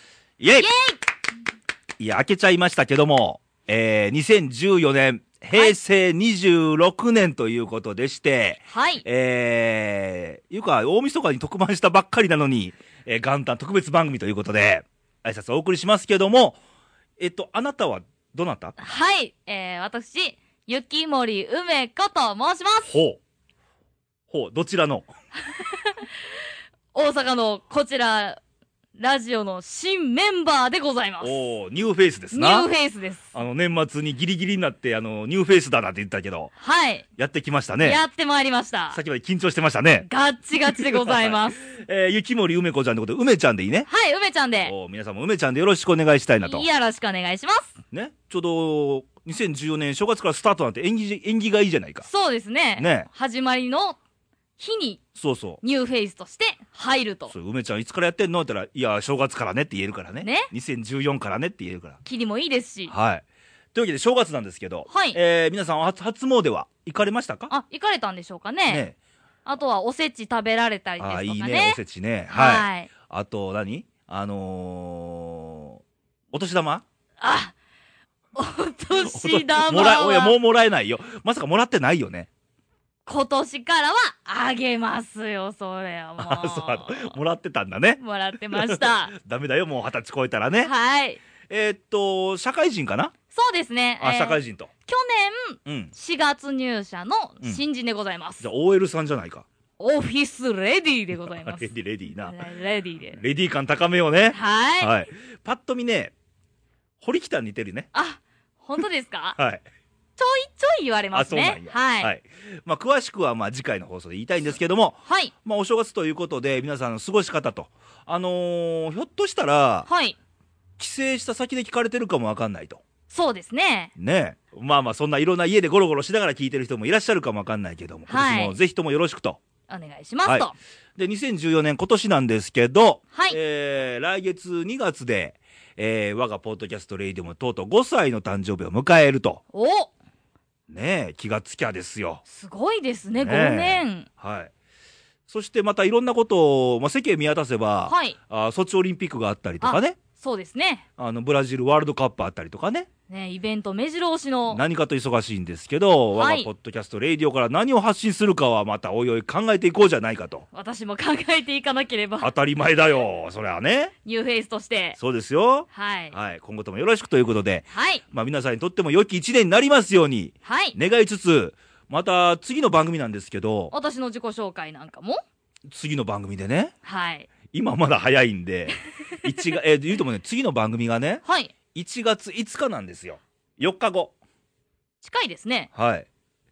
イェイイェイいや、明けちゃいましたけども、えー、2014年、平成26年ということでして、はい。えー、いうか、大晦日に特番したばっかりなのに、えー、元旦特別番組ということで、挨拶をお送りしますけども、えっと、あなたはどなたはい。えー、私、雪森梅子と申します。ほう。ほう、どちらの大阪のこちら、ラジオの新メンバーでございます。ニおーニューフェイスですューなフ。ェイスです。あの、年末にギリギリになって、あの、ニューフェイスだなんて言ったけど、はい。やってきましたね。やってまいりましたさっ。きまで緊張してましたね。ガッチガチでございます。 えー、雪森梅子ちゃんってことで、梅ちゃんでいいね。はい、梅ちゃんで。おー皆さんも梅ちゃんでよろしくお願いしたいなと。よろしくお願いします。ね。ちょうど、2014年正月からスタートなんて縁起じ、縁起がいいじゃないか。そうですね。ね始まりの日にそうそニューフェイスとして入るう。とそ。う梅ちゃんいつからやってんのって言ったら、いや、正月からねって言えるからね。ね2014からねって言えるから。切りもいいですし。はい。というわけで正月なんですけど、はいえー皆さん初初詣は行かれましたかあ、行かれたんでしょうかね。ねあとはおせち食べられたりですあとかーね。いいね、おせちね。はい。はい。あと何、あのー、お年玉あ、お年も玉らえ、いや、もうはもらえないよ。まさかもらってないよね。今年からはあげますよ、それはもう。 あ、そうあの、もらってたんだね。もらってました。ダメだよ、もう二十歳超 えたらね。はい。えーっと、社会人かなそうですね。あ、えー社会人と。去うん。年4月入社の新人でございます。じゃあ、OL さんじゃないか。オフィスレディーでございます。レディ、レディーな。レディーで。レディー感高めようね。はい。はい。パッと見ね、堀北に似てるね。あ、本当ですかはい。ちょいちょい言われまあ、すそうなねん。や。はい。ははい。い。まあ、詳しくは、まあ、次回の放送で言いたいんですけども、はい。まあ、お正月ということで、皆さんの過ごし方と。あのー、ひょっとしたら、帰省した先で聞かれてるかもわかんないと。そうですね。ねえ。まあまあ、そんないろんな家でゴロゴロしながら聞いてる人もいらっしゃるかもわかんないけども、は今い年もぜひともよろしくと。お願いしますと。はで、2014年今年なんですけど、はいえー来月2月で、えー我がポッドキャストレイディもとうとう5歳の誕生日を迎えると。おねえ、気がつきゃですよ。すごいですね、ねえ5年。はい。そしてまたいろんなことを、まあ、世間見渡せば、はい。あソチオリンピックがあったりとかね、そうですね。あの、ブラジルワールドカップあったりとかね、ね、イベント目白押しの。何かと忙しいんですけど、は我がいポッドキャストレイディオから何を発信するかはまたおいおい考えていこうじゃないかと。私も考えていかなければ、当たり前だよ、そりゃね。ニューフェイスとして。そうですよ。はい。はい、今後ともよろしくということで、はい。まあ皆さんにとっても良き一年になりますようにはい。願いつつ、また次の番組なんですけど、私の自己紹介なんかも。次の番組でね、はい。が今まだ早いん で、一月、えー言うともね、次の番組がね、はい。 1月5日なんですよ。4日後。近いですね。はい。